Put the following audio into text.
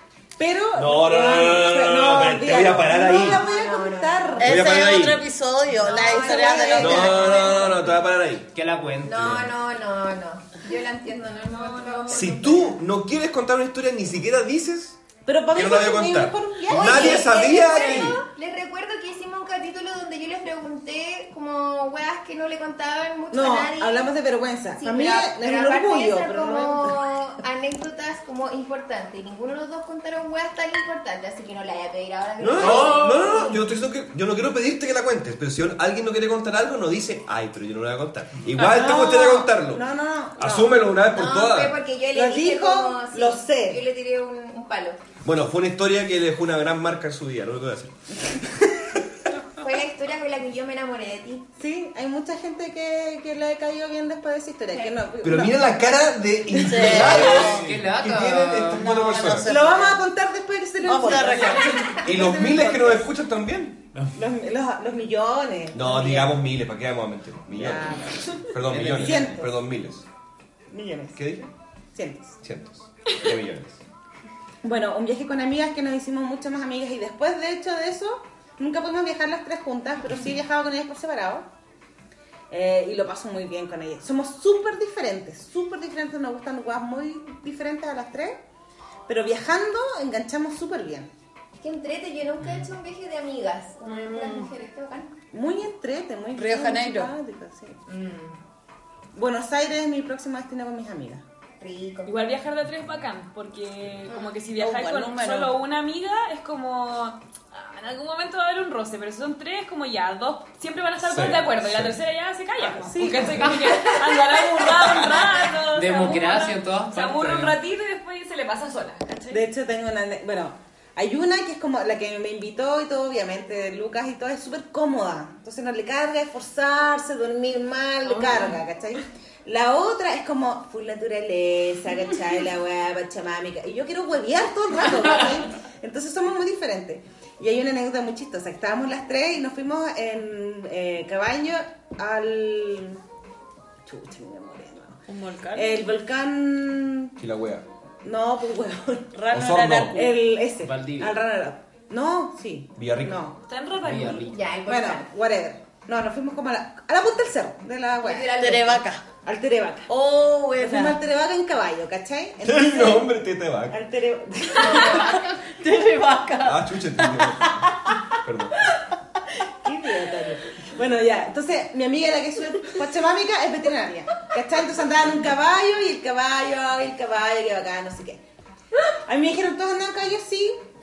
Pero. eh, No, no, no, no, no, no, pero te voy a parar ahí. No la voy a contar. Voy a Ese es parar ahí. otro episodio, la No, historia no, de los No, viajes. no, no, no, te voy a parar ahí. Que la cuente. No, no, no, no. Yo la entiendo, no, no, no. Si tú no quieres contar una historia, ni siquiera dices Pero para que mí no la voy a fue mi contar. mejor viaje. Nadie les sabía recuerdo- que... Les recuerdo que hicimos un capítulo donde yo les pregunté como weas que no le contaban mucho No, a nadie. hablamos de vergüenza. Sí, para mí pero- pero es un aparte de orgullo. esas Pero no- como anécdotas como importantes. Y Ninguno de los dos contaron weas tan importantes, así que no la voy a pedir ahora. que No, no, la no, no, no, yo no, estoy diciendo que- yo no quiero pedirte que la cuentes, pero si alguien no quiere contar algo, no dice, ay, pero yo no lo voy a contar. Igual te No, gustaría contarlo. No, no, no. Asúmelo una vez por No, pues. todas. fue porque yo le Lo dije dijo, como, sí, lo sé. Yo le tiré un, un palo. Bueno, fue una historia que le dejó una gran marca en su día, lo que voy a decir. Fue la historia con la que yo me enamoré de ti. Sí, hay mucha gente que, que le ha caído bien después de esa historia. Que no, Pero no. mira la cara de Sí. indignados Qué que lata. tienen estas No, cuatro no personas. sé. Lo vamos a contar después que se Ah, lo Off the encuentre. record. Y los miles que nos escuchan también. Los, los, los millones. No, digamos miles, ¿para qué vamos a mentir? Millones. Perdón, millones. Cientos. Perdón, miles. Millones. ¿Qué dije? Cientos. Cientos. De millones. Bueno, un viaje con amigas que nos hicimos muchas más amigas y después de hecho de eso, nunca pudimos viajar las tres juntas, pero sí he viajado con ellas por separado. Eh, y lo paso muy bien con ellas. Somos súper diferentes, súper diferentes, nos gustan cosas muy diferentes a las tres, pero viajando enganchamos súper bien. Qué entrete, yo nunca he hecho un viaje de amigas. Como de Mm. puras mujeres, qué bacán. Muy entrete, muy Río bien, Janeiro. muy simpático, sí. Buenos Aires es mi próximo destino con mis amigas. Rico. Igual viajar de a tres es bacán, porque como que si Un viajáis buen con número. solo una amiga es como... ah, En algún momento va a haber un roce, pero si son tres, es como ya, dos siempre van a estar Sí, todos de acuerdo y la sí. tercera ya se calla. Sí. Sí, que se como que andará burlada un rato. se Democracia aburra, en todas Se aburre un partes. ratito y después se le pasa sola. ¿cachai? De hecho, tengo una. ane- Bueno, hay una que es como la que me invitó y todo, obviamente, Lucas y todo, es súper cómoda. Entonces no le carga esforzarse, dormir mal, le carga, ¿cachai? La otra es como full naturaleza, ¿cachai? La weá pachamámica. Y yo quiero huevear todo el rato, ¿cachai? Entonces somos muy diferentes. Y hay una anécdota muy chistosa. que Estábamos las tres y nos fuimos en eh, Cabaño al. Chucha, mi memoria, no. Un volcán. El volcán. Y la wea. No, pues huevón. Rano Osorno. Aranacu. El ese. Valdivia. Al runner up. No, sí. Villarrica. No. Está en ropa. Villarrica. Ya, el Bueno, volcán. whatever. No, nos fuimos como a la, a la punta del cerro, de la wea. Terevaca. Al Terevaca. Oh, Nos fuimos al buena. Terevaca en caballo, ¿cachai? El nombre te te va. al Terevaca. Terevaca. Ah, chucha, te Perdón. Qué idiota, yo. Bueno, ya, entonces mi amiga, la que es pachamámica, es veterinaria. ¿Cachai? Entonces andaba en un caballo y el caballo, ay, el caballo, qué bacán, no sé qué. A mí me dijeron todos andaban a caballo, sí.